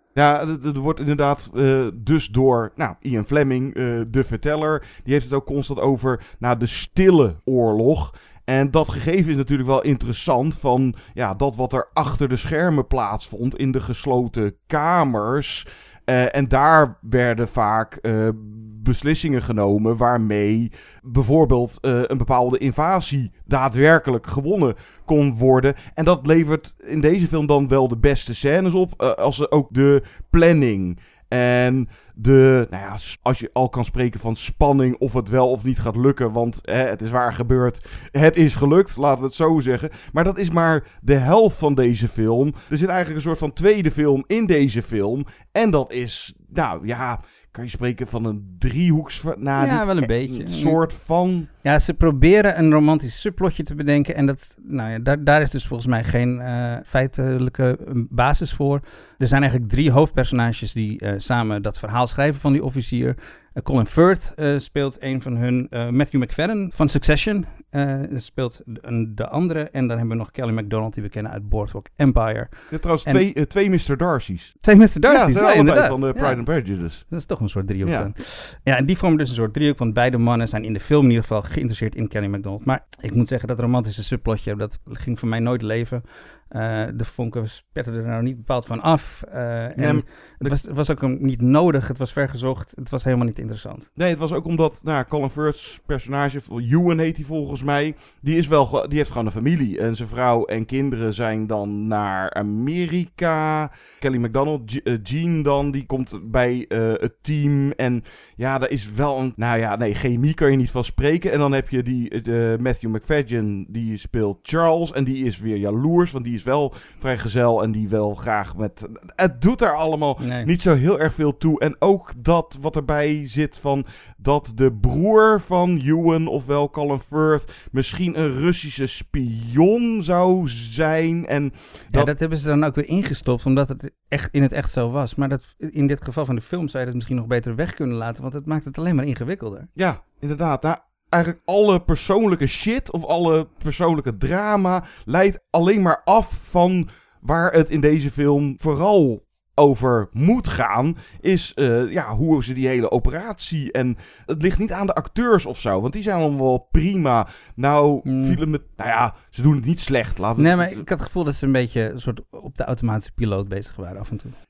Ja, er wordt inderdaad uh, dus door nou, Ian Fleming, uh, de verteller, die heeft het ook constant over nou, de stille oorlog. En dat gegeven is natuurlijk wel interessant van ja, dat wat er achter de schermen plaatsvond in de gesloten kamers. Uh, en daar werden vaak uh, beslissingen genomen waarmee bijvoorbeeld uh, een bepaalde invasie daadwerkelijk gewonnen kon worden. En dat levert in deze film dan wel de beste scènes op, als ook de planning. En de, nou ja, als je al kan spreken van spanning of het wel of niet gaat lukken, want hè, het is waar gebeurd. Het is gelukt, laten we het zo zeggen. Maar dat is maar de helft van deze film. Er zit eigenlijk een soort van tweede film in deze film. En dat is, nou ja, kan je spreken van een driehoeks... Nou, Ja, wel een e- beetje. soort van... Ja, ze proberen een romantisch subplotje te bedenken. En dat, nou ja, daar, daar is dus volgens mij geen eh, feitelijke eh, basis voor. Er zijn eigenlijk drie hoofdpersonages die eh, samen dat verhaal schrijven van die officier. Eh, Colin Firth eh, speelt een van hun. eh, Matthew McFadden van Succession speelt de, andere. En dan hebben we nog Kelly MacDonald, die we kennen uit Boardwalk Empire. Je hebt trouwens En- twee, twee Mr. Darcy's. Twee Mr. Ja, Darcy's, ja, allebei inderdaad. van de Ja. Pride and Prejudice. Dat is toch een soort driehoek Ja. dan. Ja, en die vormen dus een soort driehoek, want beide mannen zijn in de film in ieder geval geïnteresseerd in Kelly MacDonald. Maar ik moet zeggen, dat romantische subplotje, dat ging voor mij nooit leven. Eh, de vonken spetten er nou niet bepaald van af. Eh, en het, was, was ook een- niet nodig, het was vergezocht, het was helemaal niet interessant. Nee, het was ook omdat nou, Colin Firth's personage, Ewan heet hij volgens mij, die, is wel die heeft gewoon een familie. En zijn vrouw en kinderen zijn dan naar Amerika. Kelly MacDonald, G- eh, Jean dan, die komt bij het team. En ja, daar is wel een, nou ja, nee, chemie kan je niet van spreken. En dan heb je die Matthew McFadden, die speelt Charles. En die is weer jaloers, want die is wel vrijgezel en die wil graag met... Het doet daar allemaal Nee. niet zo heel erg veel toe. En ook dat wat erbij zit van dat de broer van Ewan, ofwel Colin Firth, misschien een Russische spion zou zijn. En Ja, dat, dat hebben ze dan ook weer ingestopt, omdat het echt in het echt zo was. Maar dat, in dit geval van de film zou je dat misschien nog beter weg kunnen laten, want het maakt het alleen maar ingewikkelder. ja, inderdaad. Nou, eigenlijk alle persoonlijke shit of alle persoonlijke drama leidt alleen maar af van waar het in deze film vooral over moet gaan, is eh, ja, hoe ze die hele operatie. En het ligt niet aan de acteurs of zo, want die zijn allemaal wel prima. Nou, vielen met. Nou ja, ze doen het niet slecht. Laten Nee, maar ik had het gevoel dat ze een beetje een soort op de automatische piloot bezig waren af en toe.